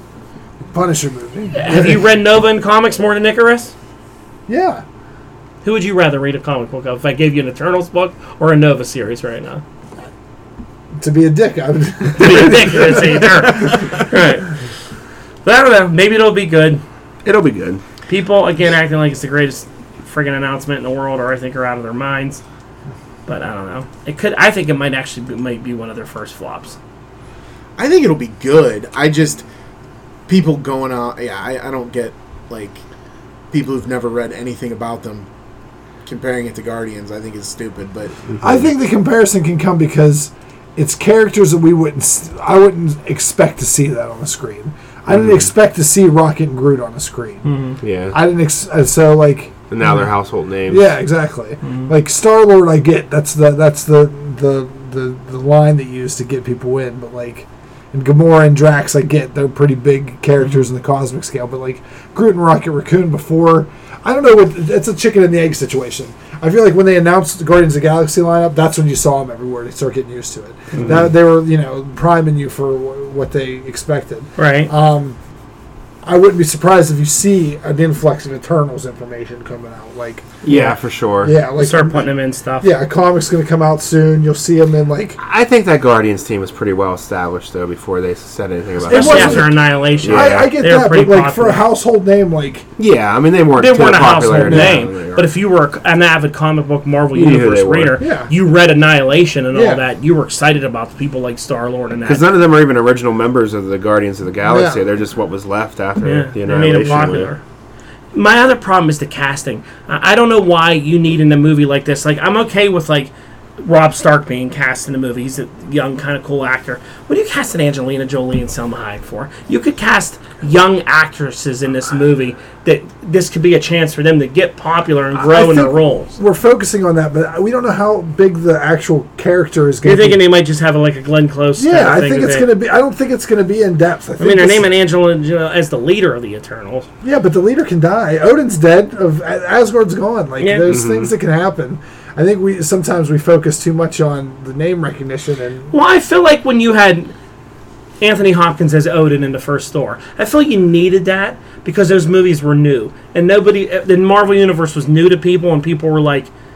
Punisher movie." Have you read Nova in comics more than Icarus? Yeah, Who would you rather read a comic book of? If I gave you an Eternals book or a Nova series right now? to be a dick. I would, Ridiculous either. right. But I don't know. Maybe it'll be good. It'll be good. People again acting like it's the greatest friggin' announcement in the world, or I think are out of their minds. But I don't know. It could. I think it might actually be, might be one of their first flops. I think it'll be good. I just people going out. Yeah, I, I don't get like people who've never read anything about them comparing it to Guardians. I think is stupid. But Hmm. I think the comparison can come because it's characters that we wouldn't, s- I wouldn't expect to see that on the screen. I didn't expect to see Rocket and Groot on the screen. Yeah. I didn't. Ex- uh, so like, and now they're household names. yeah, exactly. Like Star Lord, I get that's the that's the the the the line that you use to get people in, but like. And Gamora and Drax, I get they're pretty big characters in the cosmic scale, but like Groot and Rocket Raccoon before, I don't know what it's a chicken and the egg situation. I feel like when they announced the Guardians of the Galaxy lineup, that's when you saw them everywhere. They start getting used to it. Now they were, you know, priming you for wh- what they expected. Right. Um, I wouldn't be surprised if you see an influx of Eternals information coming out. Like, Yeah, for sure. yeah, like Start putting them in stuff. yeah, a comic's gonna come out soon. You'll see them in like I think that Guardians team was pretty well established though before they said anything about It it. Especially wasn't- after Annihilation. Yeah. I, I get They were that, but like pretty for a popular. household name, like Yeah, I mean they weren't. they to the weren't a household popularity name, level they are. but if you were an avid comic book Marvel You knew who Universe they were. reader, Yeah. you read Annihilation and Yeah. all that. You were excited about the people like Star Lord and that. Because none of them are even original members of the Guardians of the Galaxy. Yeah. They're just what was left after yeah, they the made Annihilation. it popular. My other problem is the casting. I I don't know why you need in a movie like this. Like I'm okay with like Rob Stark being cast in the movie. He's a young, kind of cool actor. What are you casting Angelina Jolie and Selma Hayek for? You could cast young actresses in this movie that this could be a chance for them to get popular and grow in their think- roles. We're focusing on that, but we don't know how big the actual character is You're going to thinking be. they might just have like a Glenn Close. type Yeah, I thing think it's they- going to be. I don't think it's going to be in depth. I, I think mean, they're this- naming Angelina Jo- as the leader of the Eternals. Yeah, but the leader can die. Odin's dead. Of Asgard's gone. Like Yeah. there's Mm-hmm. things that can happen. I think we sometimes we focus too much on the name recognition and Well, I feel like when you had Anthony Hopkins as Odin in the first Thor, I feel you needed that because those movies were new and nobody eh, the Marvel universe was new to people and people were like